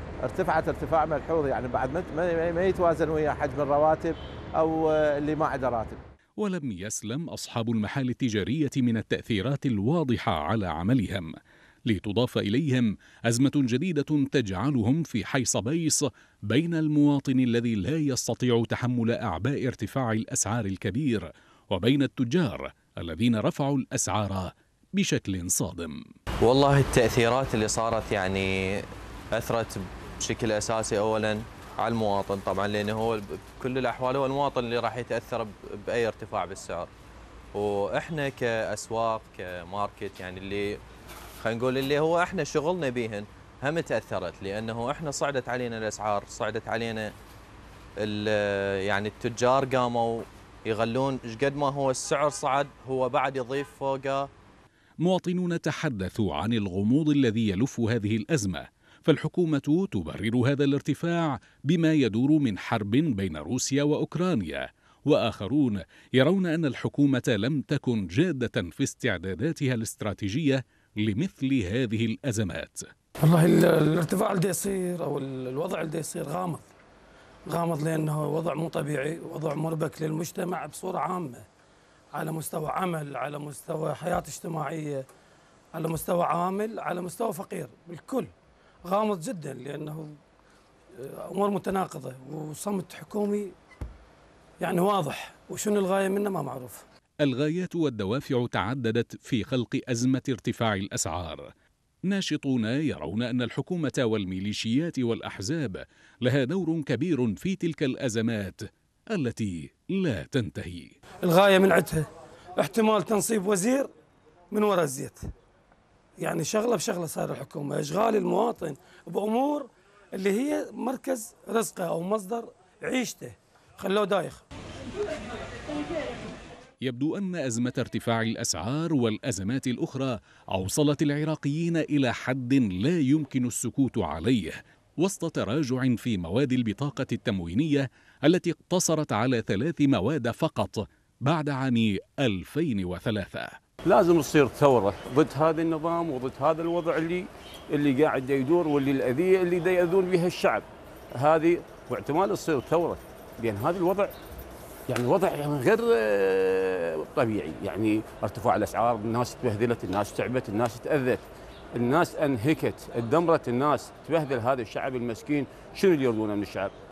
ارتفعت ارتفاع ملحوظ يعني بعد ما يتوازن ويا حجم الرواتب أو اللي ما عنده راتب ولم يسلم أصحاب المحال التجارية من التأثيرات الواضحة على عملهم لتضاف إليهم أزمة جديدة تجعلهم في حيص بيص بين المواطن الذي لا يستطيع تحمل أعباء ارتفاع الأسعار الكبير وبين التجار الذين رفعوا الأسعار بشكل صادم. والله التأثيرات اللي صارت يعني أثرت بشكل أساسي اولا على المواطن طبعا لأنه هو بكل الأحوال هو المواطن اللي راح يتأثر بأي ارتفاع بالسعر. وإحنا كأسواق كماركت يعني اللي خلينا نقول اللي هو إحنا شغلنا بيهن هم تأثرت لأنه إحنا صعدت علينا الأسعار صعدت علينا يعني التجار قاموا يغلون. إيش قد ما هو السعر صعد هو بعد يضيف فوقه. مواطنون تحدثوا عن الغموض الذي يلف هذه الأزمة. فالحكومة تبرر هذا الارتفاع بما يدور من حرب بين روسيا وأوكرانيا. وآخرون يرون أن الحكومة لم تكن جادة في استعداداتها الاستراتيجية لمثل هذه الأزمات. والله الارتفاع اللي يصير أو الوضع اللي يصير غامض. غامض لأنه وضع مو طبيعي وضع مربك للمجتمع بصورة عامة. على مستوى عمل على مستوى حياة اجتماعية على مستوى عامل على مستوى فقير. بالكل. غامض جدا لأنه أمور متناقضة وصمت حكومي يعني واضح. وشنو الغاية منه؟ ما معروف. الغايات والدوافع تعددت في خلق أزمة ارتفاع الأسعار. ناشطون يرون أن الحكومة والميليشيات والأحزاب لها دور كبير في تلك الأزمات التي لا تنتهي. الغاية من عدها احتمال تنصيب وزير من وراء الزيت. يعني شغلة بشغلة صار الحكومة. إشغال المواطن بأمور اللي هي مركز رزقه أو مصدر عيشته. خلوه دايخ. يبدو أن أزمة ارتفاع الأسعار والأزمات الأخرى أوصلت العراقيين إلى حد لا يمكن السكوت عليه وسط تراجع في مواد البطاقة التموينية التي اقتصرت على ثلاث مواد فقط بعد عام 2003 لازم تصير ثورة. ضد هذا النظام وضد هذا الوضع اللي اللي قاعد يدور واللي الأذية اللي دا يأذون بها الشعب. هذه واحتمال تصير ثورة لأن هذا الوضع. يعني وضع يعني غير آه، طبيعي. يعني ارتفاع الأسعار الناس تبهذلت الناس تعبت الناس تأذت الناس أنهكت دمرت الناس تبهذل هذا الشعب المسكين. شنو اللي يرضونه من الشعب؟